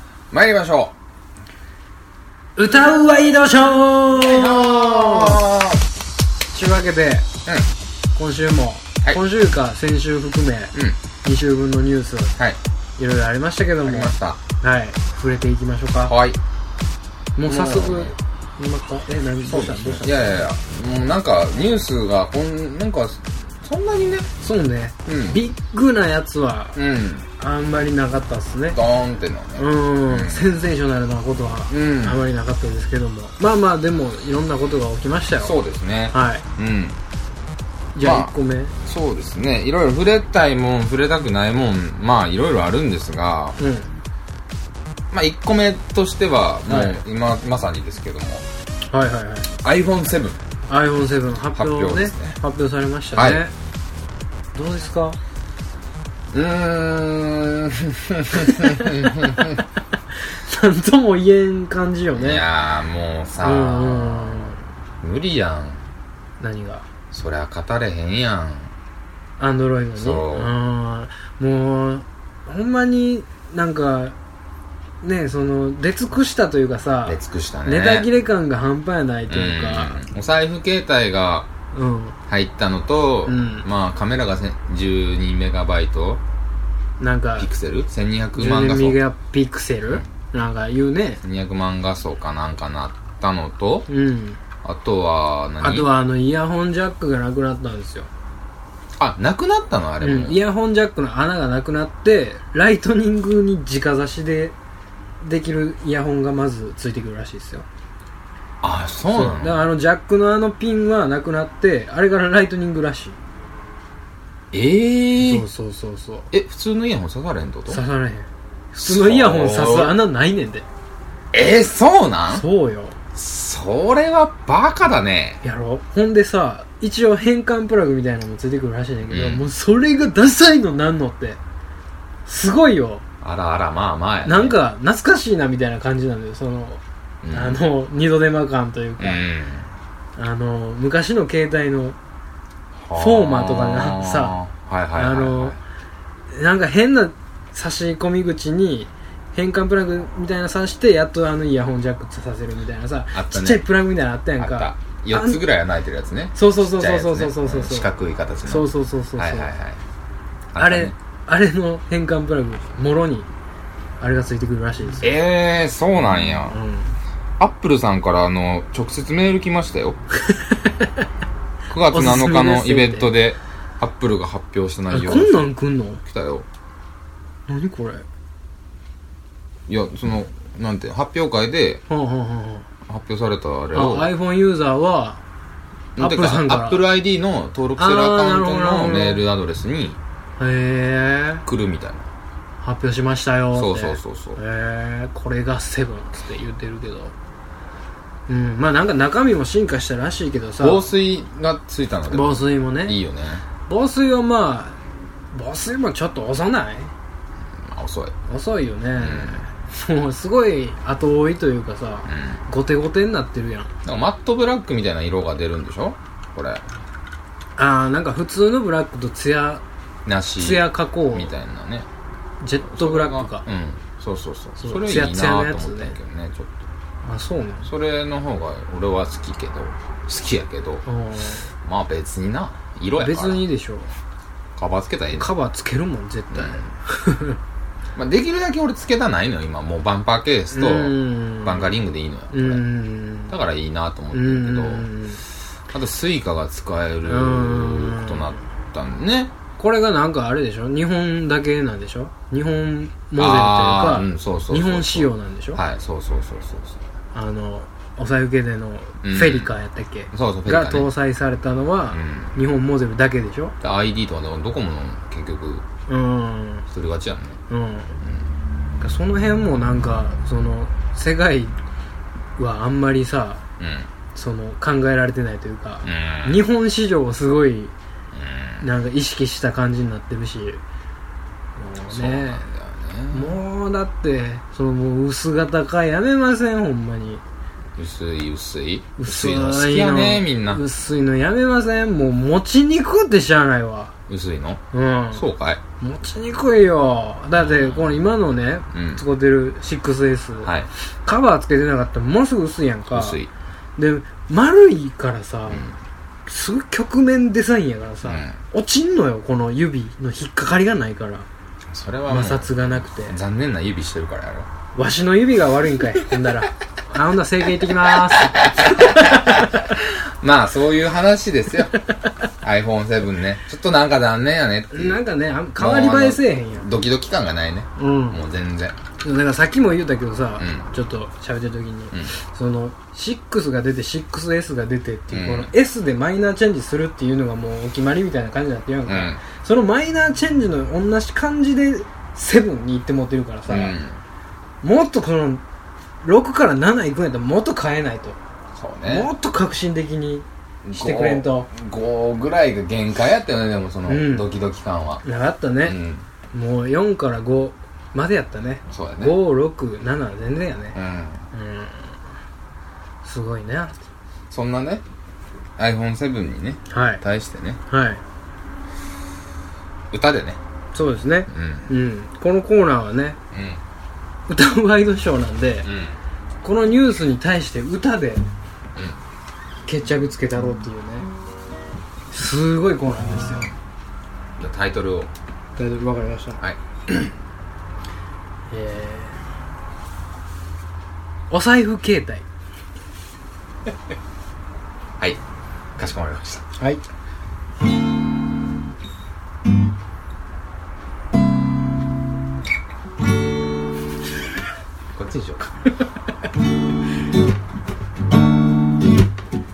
参りましょ歌うワイドショーうはというわけで、今週も、はい今週か先週含め、いうんうん2週分のニュース、はいいろいろありましたけども、ありましたはい、触れていきましょうか。はいもう早速、もう今か、え、何どうしたどうしいたやいやいやもうなんかニュースがこんなんかそんなにねそうね、うんビッグなやつは、うんあんまりなかったっすね。ドーンってのねうん、センセーショナルなことは、うんあまりなかったですけども。まあまあ、でも、いろんなことが起きましたよ。そうですねはい。うんじゃまあ、あ1個目。そうですねいろいろ触れたいもん触れたくないもんまあいろいろあるんですがうん。まあ1個目としてはもはいう今まさにですけどもはいはいはい。 iPhone7 iPhone7 発発表表ねですね発表されましたね、はいどうですかうーんなんとも言えん感じよ いねやーもううさんうんうん無理やん何がそりゃ語れへんやんアンドロイドそのうんもうほんまになんかねその出尽くしたというかさ出尽くしたねネタ切れ感が半端やないというかうんお財布携帯がうん入ったのと、うんまあカメラがせん12メガバイトなんかピクセル1200万画12素ミガピクセルなんか言うね200万画素かなんかなったのとうんあとは何あとはあのイヤホンジャックがなくなったんですよあなくなったのあれも、うんイヤホンジャックの穴がなくなってライトニングに直差しでできるイヤホンがまずついてくるらしいですよあそうなだのからあのジャックのあのピンはなくなってあれからライトニングらしえい、ー、そうそうそうそうえ普通のイヤホン刺されんってこと刺されへん普通のイヤホン刺す穴ないねんでえー、そうなんそうよそれはバカだねやろほんでさ一応変換プラグみたいなのもついてくるらしいねんだけど、うんもうそれがダサいのなんのってすごいよあらあらまあまあやねなん、か懐かしいなみたいな感じなんだよそのうん、あの二度手間感といううか、んあの昔の携帯のフォーマーとかなさはいはいはいはあい、のなんか変な差し込み口に変換プラグみたいなさしてやっとあのイヤホンジャックさせるみたいなさ、あったちねっちゃいプラグみたいなのあったやんあったか4つぐらいは泣いてるやつねそうそうそちっうちゃいそうやつそねうそうそうそううん四角い形のそうそうそうそうそうはいはいはいあったれねあれの変換プラグもろにあれがついてくるらしいですよええー、そうなんやうんアップルさんからあの直接メール来まし たよ9月おすすめ7日ですのイベントでアップルが発表したあ内容こんなん来んの来たよ何これはいやそのなんて発表会であ、はあは発表されたあれあをはあ、iPhone ユーザーはなんていアップうルさんからアップル ID の登録してるアカウントあーなるほどなるほのどメールアドレスにへえ来るみたいな発表しましたよってそうそうそうそうえー、これがセブンっつって言ってるけどうんまあなんか中身も進化したらしいけどさ防水がついたので防水もねいいよね防水はまあ防水もちょっと遅ないまあ遅い遅いよね、もうすごい後追いというかさうんゴテゴテになってるやんなんかマットブラックみたいな色が出るんでしょこれあーなんか普通のブラックとツヤなしツヤ加工みたいなねジェットブラックかうんそうそうそうそそうれいいなツヤツヤのやとつ思っねたんやけどねちょっあそうなのとそれの方が俺は好きけど好きやけどまあ別にな色やから別にいいでしょカバーつけたらいいのカバーつけるもん絶対、まあ、できるだけ俺つけたないのよ今もうバンパーケースとんバンカリングでいいのよこうれんだからいいなと思ってうるけどんあとスイカが使えるうんことになったんねこれがなんかあれでしょ日本だけなんでしょ日本モデルというあか、ーうんそうそうそうそう日本仕様なんでしょ、はいそうそうそうそうそうあのお財布系でのフうんェリカやったっけ、そうそうフェリカがね搭載されたのは、日本モデルだけでしょで ID とかでもどこも結局うん一人勝ちやんねうん、その辺もなんかその世界はあんまりさその考えられてないというか、うんうん日本市場をすごいうんなんか意識した感じになってるしもうそうなんだよねねもうだってそのもう薄型化やめませんほんまに薄い薄い薄薄いいのの好きやねみんな薄いのやめませんもう持ちにくってしゃあないわ薄いのうんそうかい持ちにくいよだってこの今のねうん使ってる 6S、はいカバーつけてなかったらものすごい薄いやんか薄いで丸いからさ、うんすごい曲面デザインやからさ、落ちんのよこの指の引っかかりがないからそれはも摩う擦がなくて残念な指してるからやろわしの指が悪いんかいほんだらあほんなら整形行ってきまーすまあそういう話で すよ iPhone7 ねちょっとなんか残念やねっていうなんかねあん変わり映えせえへんやんドキドキ感がないねうんもう全然だからさっきも言うたけどさ、うんちょっと喋ってる時に、うんその6が出て 6S が出てっていう、うんこの S でマイナーチェンジするっていうのがもうお決まりみたいな感じになってるやんうか、んそのマイナーチェンジの同じ感じで7に行って持ってるからさ、うんもっとこの6から7行くんやったらもっと変えないと、そうねもっと革新的にしてくれんと5ぐらいが限界やったよねでもそのうんドキドキ感はなかったうね、んもう4から5までやったねそうやね567は全然やねうんうんすごいねはそんなね iPhone7 にねい対してねはい歌でねそうですねうんうんこのコーナーはねうん歌うワイドショーなんでうんこのニュースに対して歌で決着つけたろうっていうねすごいコーナーですよじゃあタイトルを大丈夫わかりましたはいえーお財布携帯はいかしこまりましたはいこっちにしようか